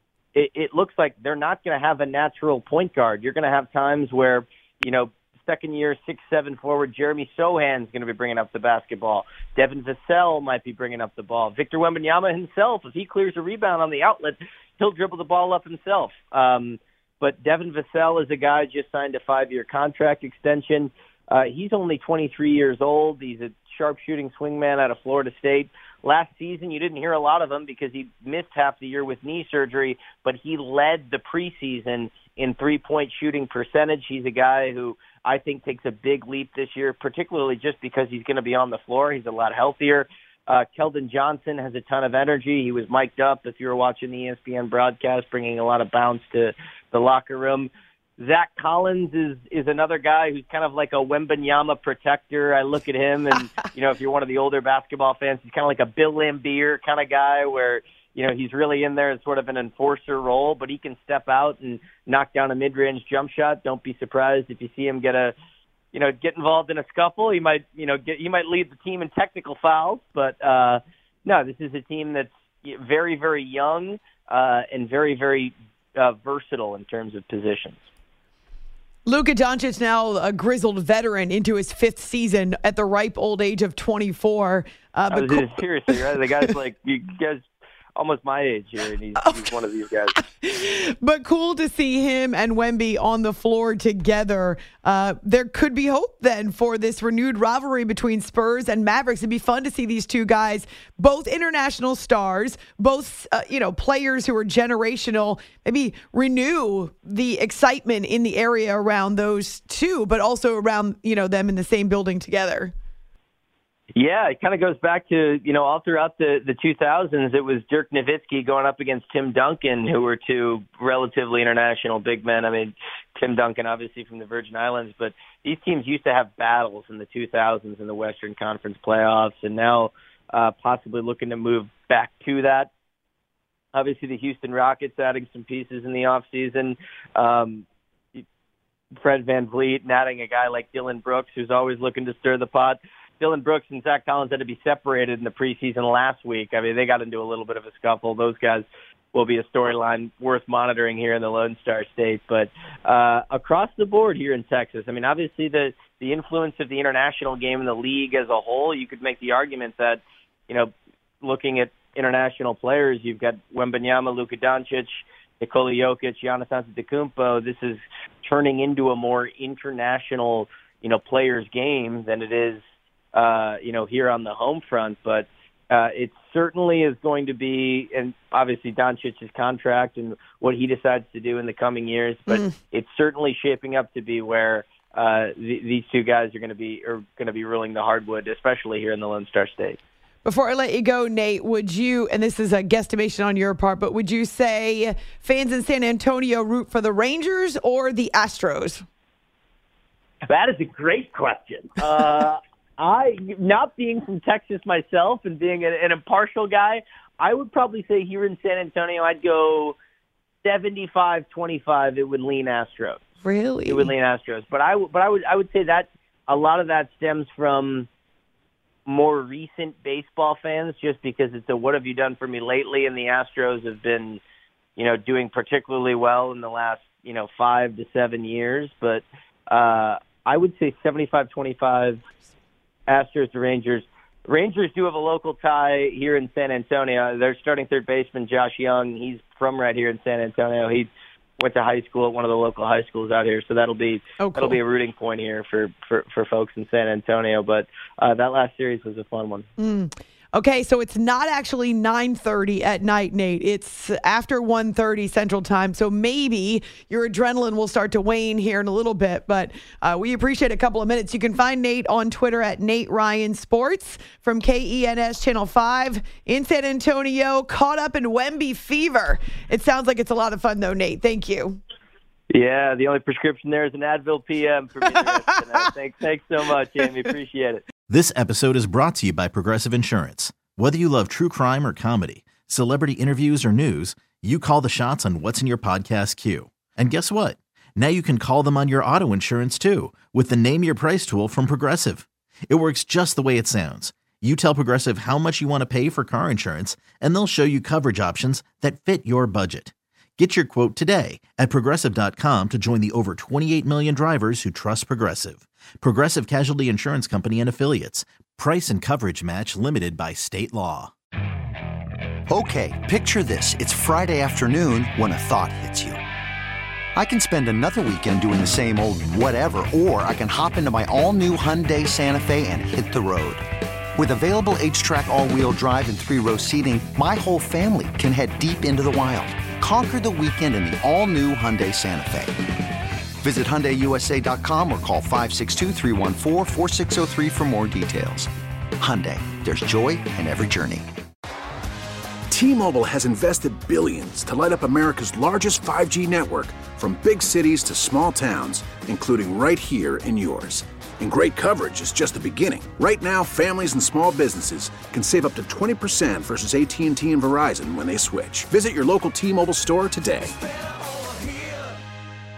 it, it looks like they're not going to have a natural point guard. You're going to have times where, you know, second year, six, seven forward Jeremy Sochan's going to be bringing up the basketball. Devin Vassell might be bringing up the ball. Victor Wembanyama himself, if he clears a rebound on the outlet, he'll dribble the ball up himself. Um, but Devin Vassell is a guy just signed a five-year contract extension. Uh, he's only 23 years old. He's a sharpshooting swingman out of Florida State. Last season, you didn't hear a lot of him because he missed half the year with knee surgery, but he led the preseason in three-point shooting percentage. He's a guy who I think takes a big leap this year, particularly just because he's going to be on the floor. He's a lot healthier. Uh, Keldon Johnson has a ton of energy. He was mic'd up if you were watching the ESPN broadcast, bringing a lot of bounce to the locker room. Zach Collins is is another guy who's kind of like a Wembanyama protector. I look at him, and you know, if you're one of the older basketball fans, he's kind of like a Bill Laimbeer kind of guy, where you know he's really in there as sort of an enforcer role, but he can step out and knock down a mid-range jump shot. Don't be surprised if you see him get a you know get involved in a scuffle. He might you know get he might lead the team in technical fouls, but uh, no, this is a team that's very very young uh, and very very uh, versatile in terms of positions. Luka Doncic, now a grizzled veteran into his fifth season at the ripe old age of 24. Uh, but cool. seriously, right? The guy's like, you guys almost my age here, and he's, he's one of these guys. but cool to see him and Wemby on the floor together. Uh, there could be hope then for this renewed rivalry between Spurs and Mavericks. It'd be fun to see these two guys, both international stars, both uh, you know players who are generational. Maybe renew the excitement in the area around those two, but also around you know them in the same building together. Yeah, it kind of goes back to you know all throughout the the 2000s. It was Dirk Nowitzki going up against Tim Duncan, who were two relatively international big men. I mean, Tim Duncan obviously from the Virgin Islands, but these teams used to have battles in the 2000s in the Western Conference playoffs, and now uh, possibly looking to move back to that. Obviously, the Houston Rockets adding some pieces in the off season. Um, Fred VanVleet and adding a guy like Dillon Brooks, who's always looking to stir the pot. Dillon Brooks and Zach Collins had to be separated in the preseason last week. I mean, they got into a little bit of a scuffle. Those guys will be a storyline worth monitoring here in the Lone Star State. But uh, across the board here in Texas, I mean, obviously the the influence of the international game in the league as a whole, you could make the argument that, you know, looking at international players, you've got Wembanyama, Luka Doncic, Nikola Jokic, Giannis Antetokounmpo. This is turning into a more international, you know, players game than it is uh, you know, here on the home front. But uh, it certainly is going to be, and obviously Doncic's contract and what he decides to do in the coming years. But mm. it's certainly shaping up to be where uh, th- these two guys are going to be are going to be ruling the hardwood, especially here in the Lone Star State. Before I let you go, Nate, would you, and this is a guesstimation on your part, but would you say fans in San Antonio root for the Rangers or the Astros? That is a great question. Uh, I, not being from Texas myself and being an, an impartial guy, I would probably say here in San Antonio, I'd go 75-25. It would lean Astros. Really? It would lean Astros. But I, but I would, I would say that a lot of that stems from more recent baseball fans, just because it's a what have you done for me lately, and the Astros have been, you know, doing particularly well in the last, you know, five to seven years. But uh, I would say 75-25 Astros to Rangers. Rangers do have a local tie here in San Antonio. They're starting third baseman Josh Jung. he's from right here in San Antonio. He went to high school at one of the local high schools out here, so that'll be Oh, cool. that'll be a rooting point here for for for folks in San Antonio. But uh, that last series was a fun one. Okay, so it's not actually 9:30 at night, Nate. It's after 1:30 Central Time. So maybe your adrenaline will start to wane here in a little bit, but uh, we appreciate a couple of minutes. You can find Nate on Twitter at Nate Ryan Sports from KENS Channel 5 in San Antonio, caught up in Wemby fever. It sounds like it's a lot of fun though, Nate. Thank you. Yeah, the only prescription there is an Advil PM for me. the rest of the night. Thanks, thanks so much, Amy. Appreciate it. This episode is brought to you by Progressive Insurance. Whether you love true crime or comedy, celebrity interviews or news, you call the shots on what's in your podcast queue. And guess what? Now you can call them on your auto insurance too with the Name Your Price tool from Progressive. It works just the way it sounds. You tell Progressive how much you want to pay for car insurance, and they'll show you coverage options that fit your budget. Get your quote today at progressive.com to join the over 28 million drivers who trust Progressive. Progressive Casualty Insurance Company and Affiliates. Price and coverage match limited by state law. Okay, picture this. It's Friday afternoon when a thought hits you. I can spend another weekend doing the same old whatever, or I can hop into my all new Hyundai Santa Fe and hit the road. With available HTRAC, all wheel drive, and three row seating, my whole family can head deep into the wild. Conquer the weekend in the all new Hyundai Santa Fe. Visit HyundaiUSA.com or call 562-314-4603 for more details. Hyundai, there's joy in every journey. T-Mobile has invested billions to light up America's largest 5G network from big cities to small towns, including right here in yours. And great coverage is just the beginning. Right now, families and small businesses can save up to 20% versus AT&T and Verizon when they switch. Visit your local T-Mobile store today.